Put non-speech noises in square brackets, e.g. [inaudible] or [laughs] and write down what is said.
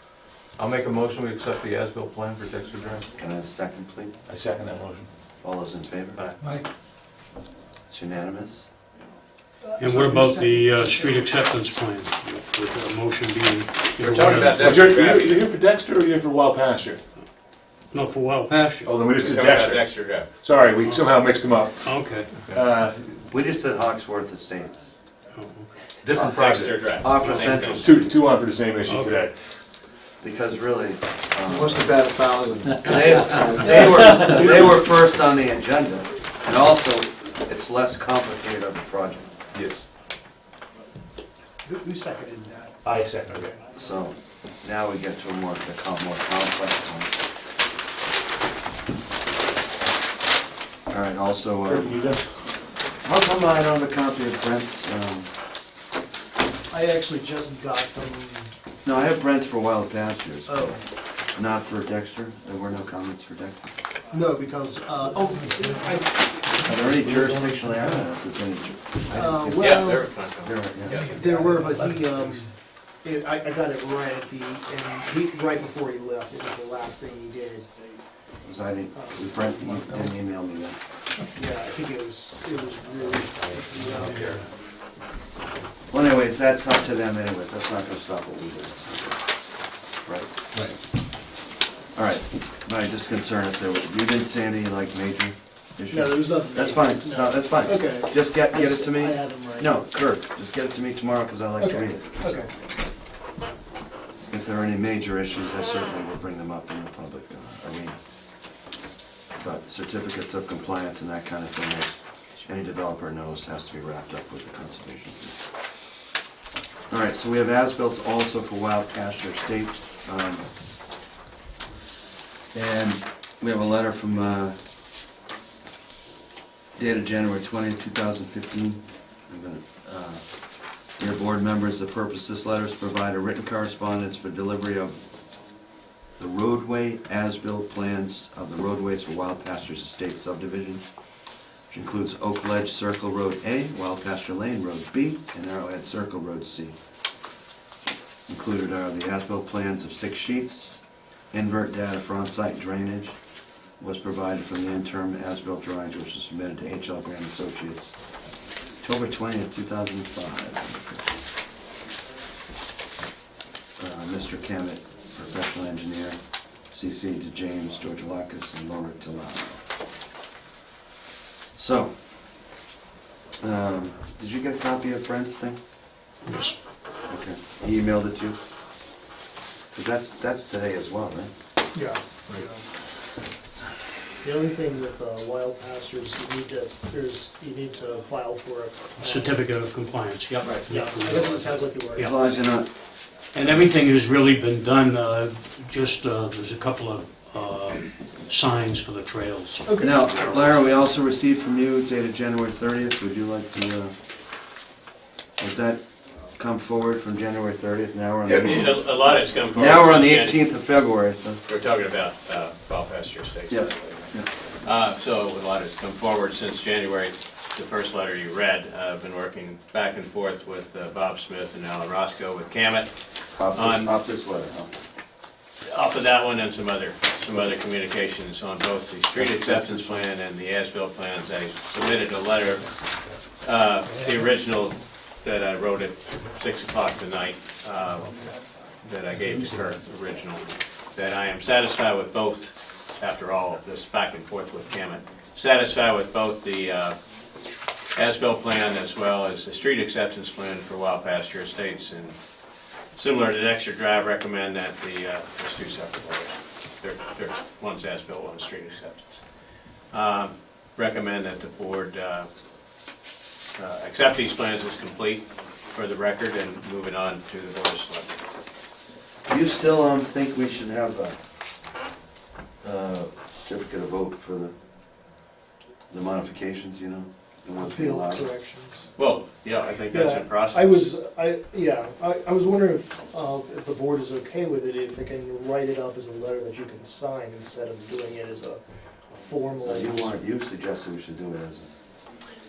I'll make a motion, we accept the as-built plan for Dexter Drive. Can I have a second, please? I second that motion. All those in favor? Aye. Mike? It's unanimous? And what about the uh, street acceptance plan, with the motion being... We're talking But about that- you're, you're you're here for Dexter or you're here for Wild Pasture? No, for Wild Pasture, Oh, then we just did We're talking about Dexter. Dexter Drive. Sorry, we somehow mixed them up. okay. Uh, We just said Hawksworth Estates. Oh, okay. Different Dexter project. Drive. Off of Same Central thing. Two, two on for the same issue Okay. today. Because really, um, What's the bad thousand? they, they were, they were first on the agenda, and also, it's less complicated of a project, Yes. Who who seconded that? I second it. so now we get to a more, the com- more complex one. All right, also, uh, You done? how come I don't have a copy of Brent's, um, [laughs] I actually just got them, no, I have Brent's for Wild Pastures, oh, not for Dexter, there were no comments for Dexter. no, because, uh, oh, I, Are there any jurisdictional errors? Is there any ju- I uh, didn't see that. Yeah, they're well, There contract. are, yeah. there were, but he, um, it- I, I got it right at the, and he, right before he left, it was the last thing he did. Because I didn't, Brent didn't email me that. Yeah, I think it was, it was really, you know, Well anyways, that's up to them anyways, that's not gonna stop what we do. so. Right? All right, my just concern if there were, you didn't see any like major issues? no, there was nothing. That's fine, it's not- that's fine. Okay. Just get, I get it just- to me? I had them right. No, Kirk, just get it to me tomorrow because I like to read it. Okay, okay. If there are any major issues, I certainly will bring them up in the public uh, arena. But certificates of compliance and that kind of thing, that any developer knows has to be wrapped up with the conservation. All right, so we have as-built also for Wild Pasture Estates. um, And we have a letter from, uh, dated January 20, 2015. I'm gonna, uh, Dear board members, the purpose of this letter is to provide a written correspondence for delivery of the roadway as-built plans of the roadways for Wild Pastures Estate subdivision, which includes Oak Ledge Circle Road A, Wild Pasture Lane Road B, and Arrowhead Circle Road C. Included are the as-built plans of six sheets, invert data for on-site drainage was provided from the interim as-built drawings which was submitted to H.L. Grant Associates October twentieth, two thousand and five. Mr. uh, Kemet, professional engineer, CC to James Georgialakis and Laura Tilano. So, um, did you get a copy of Brent's thing? Yes. Okay, he emailed it to you? Cause that's, that's today as well, right? Yeah. yeah. The only thing with uh, wild pastures, you need to, there's, you need to file for it. Certificate of compliance, yep. Right, yeah, I guess it sounds like you were. Yeah. As long as you're not, And everything has really been done, uh, just, uh, there's a couple of uh, signs for the trails. Okay. now, Lara, we also received from you dated January thirtieth, would you like to, uh, has that come forward from January thirtieth, now we're on Yeah, the. I mean, A a lot has come forward. Now we're on the since then. 18th of February, so. We're talking about uh, Wild Pasture Estates. Yeah, yeah. Uh, So a lot has come forward since January, the first letter you read. Uh, I've been working back and forth with uh, Bob Smith and Alan Roscoe with Camet Off On- this, off this letter, huh? off of that one and some other, some other communications on both the street acceptance plan and the as-built plans. I submitted a letter, uh, the original that I wrote at six o'clock tonight, uh, that I gave to Kurt, original, that I am satisfied with both, after all of this back and forth with Kemet, satisfied with both the, uh, as-built plan as well as the street acceptance plan for Wild Pasture Estates and Similar to Dexter Drive, recommend that the, uh, there's two separate letters. There- There's one's as-built, one's street acceptance. Um, Recommend that the board uh, uh, accept these plans as complete for the record and move it on to the board of selectmen. Do you still, um, think we should have a, uh, certificate of vote for the, the modifications, you know? The ones we Field allowed? corrections. Well, yeah, I think that's in Yeah, process. I was, I, yeah, I, I was wondering if, uh, if the board is okay with it, if they can write it up as a letter that you can sign instead of doing it as a a formal. Uh, You want, you suggested we should do it as,